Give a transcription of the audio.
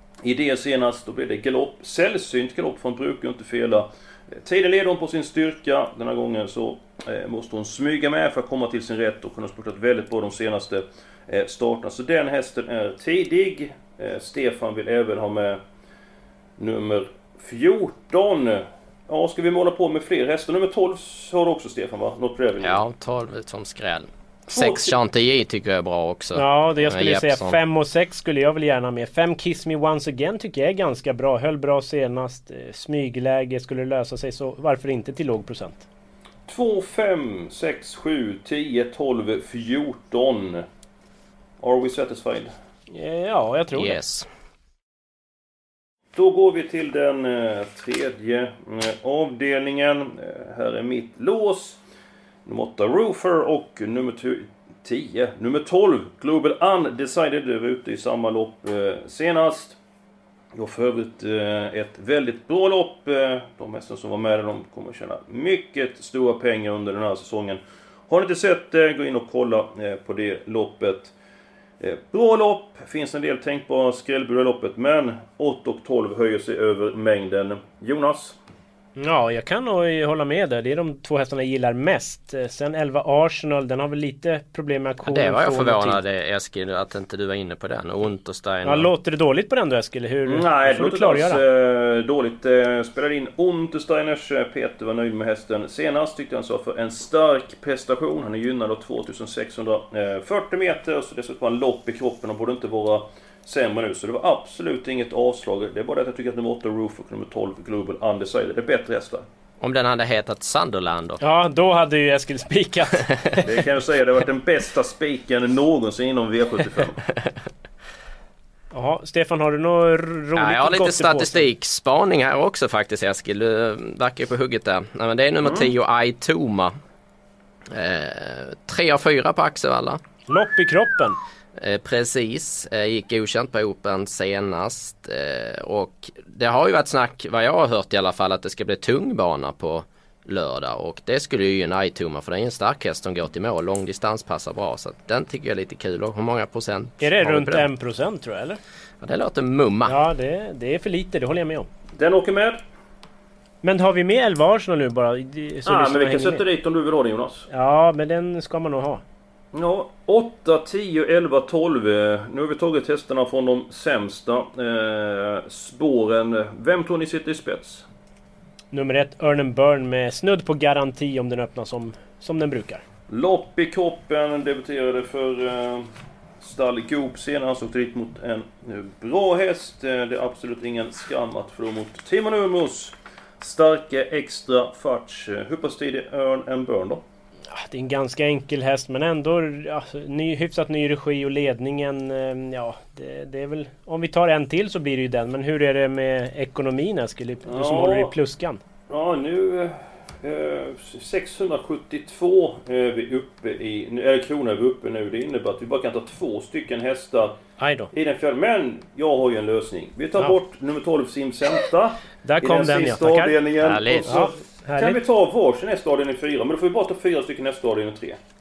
i det senast, då blev det galopp. Sällsynt galopp, för hon brukar inte fela. Tiden leder hon på sin styrka. Den här gången så eh, måste hon smyga med för att komma till sin rätt och hon har spurtat väldigt bra de senaste eh, starterna. Så den hästen är tidig. Eh, Stefan vill även ha med nummer 14. Ja, ska vi måla på med fler hästar? Nummer 12 har du också Stefan va? Not Revenue. Ja, 12 som skräll. 6 Chantilly tycker jag är bra också. Ja, det jag skulle säga 5 och 6 skulle jag väl gärna med. 5 Kiss Me Once Again tycker jag är ganska bra. Höll bra senast. Eh, smygläge skulle lösa sig så varför inte till låg procent? 2, 5, 6, 7, 10, 12, 14. Are we satisfied? Eh, ja, jag tror yes. det. Då går vi till den eh, tredje avdelningen. Här är mitt lås. Nummer 8 Roofer och nummer 10, nummer 12 Global Undecided. Det var ute i samma lopp eh, senast. Det var för övrigt eh, ett väldigt bra lopp. Eh, de hästar som var med de kommer tjäna mycket stora pengar under den här säsongen. Har ni inte sett det, gå in och kolla eh, på det loppet. Eh, bra lopp, finns en del tänkbara skrällbud i loppet, men 8 och 12 höjer sig över mängden. Jonas? Ja, jag kan nog hålla med där. Det är de två hästarna jag gillar mest. Eh, sen 11 Arsenal, den har väl lite problem med aktionen. Ja, det var jag förvånad Eskil att inte du var inne på den. Och Untersteiner. Ja, låter det dåligt på den då Eskil? Hur, Nej, det låter inte alls dåligt. Eh, spelade in Untersteiners. Eh, Peter var nöjd med hästen senast. Tyckte han sa för en stark prestation. Han är gynnad av 2640 meter. Så dessutom har han lopp i kroppen och borde inte vara sämre nu. Så det var absolut inget avslag. Det är bara det att jag tycker att nummer 8 Roof och nummer 12 Global Undecided är bättre hästar. Om den hade hetat Sunderland då? Ja, då hade ju Eskil spikat. det kan jag säga. Det har varit den bästa spiken någonsin inom V75. Jaha, Stefan har du något roligt ja, Jag har lite statistikspaning här också faktiskt Eskil. Du verkar på hugget där. Nej, men det är nummer mm. 10 Aitoma. Eh, 3 av 4 på Axevalla. Lopp i kroppen. Eh, precis, eh, gick godkänt på Open senast eh, och det har ju varit snack, vad jag har hört i alla fall, att det ska bli tung bana på lördag och det skulle ju gynna Aitoma för det är en stark häst som går till mål. Långdistans passar bra så den tycker jag är lite kul. Och hur många procent? Är det runt en procent tror jag eller? Ja, det låter mumma. Ja det, det är för lite, det håller jag med om. Den åker med. Men har vi med 11 Arsenal nu bara? Så ah, men vi kan sätta dit om du vill ha den Jonas. Ja men den ska man nog ha. Ja, 8, 10, 11, 12. Nu har vi tagit testerna från de sämsta eh, spåren. Vem tror ni sitter i spets? Nummer ett, Earn Burn med snudd på garanti om den öppnar som, som den brukar. Lopp i kroppen, debuterade för eh, stall Goop senast. Åkte dit mot en bra häst. Eh, det är absolut ingen skam att förlora mot Timo Numos starka extra farts. Hur pass tidig Earn and Burn då? Det är en ganska enkel häst men ändå ja, ny, hyfsat ny regi och ledningen. eh, Ja, det, det är väl... Om vi tar en till så blir det ju den. Men hur är det med ekonomin Eskil? Du som Ja. håller i pluskan. Ja, nu... Eh, 672 är vi uppe i... nu- Eller kronor är vi uppe nu. Det innebär att vi bara kan ta två stycken hästar i den fjärde. Men jag har ju en lösning. Vi tar Ja. bort nummer 12 Simcenta. Där I kom den den ja, sista tackar. avdelningen. Och så Ja, kan vi härligt. ta varsin häst i 4. Men då får vi bara ta fyra stycken nästa avdelning 3.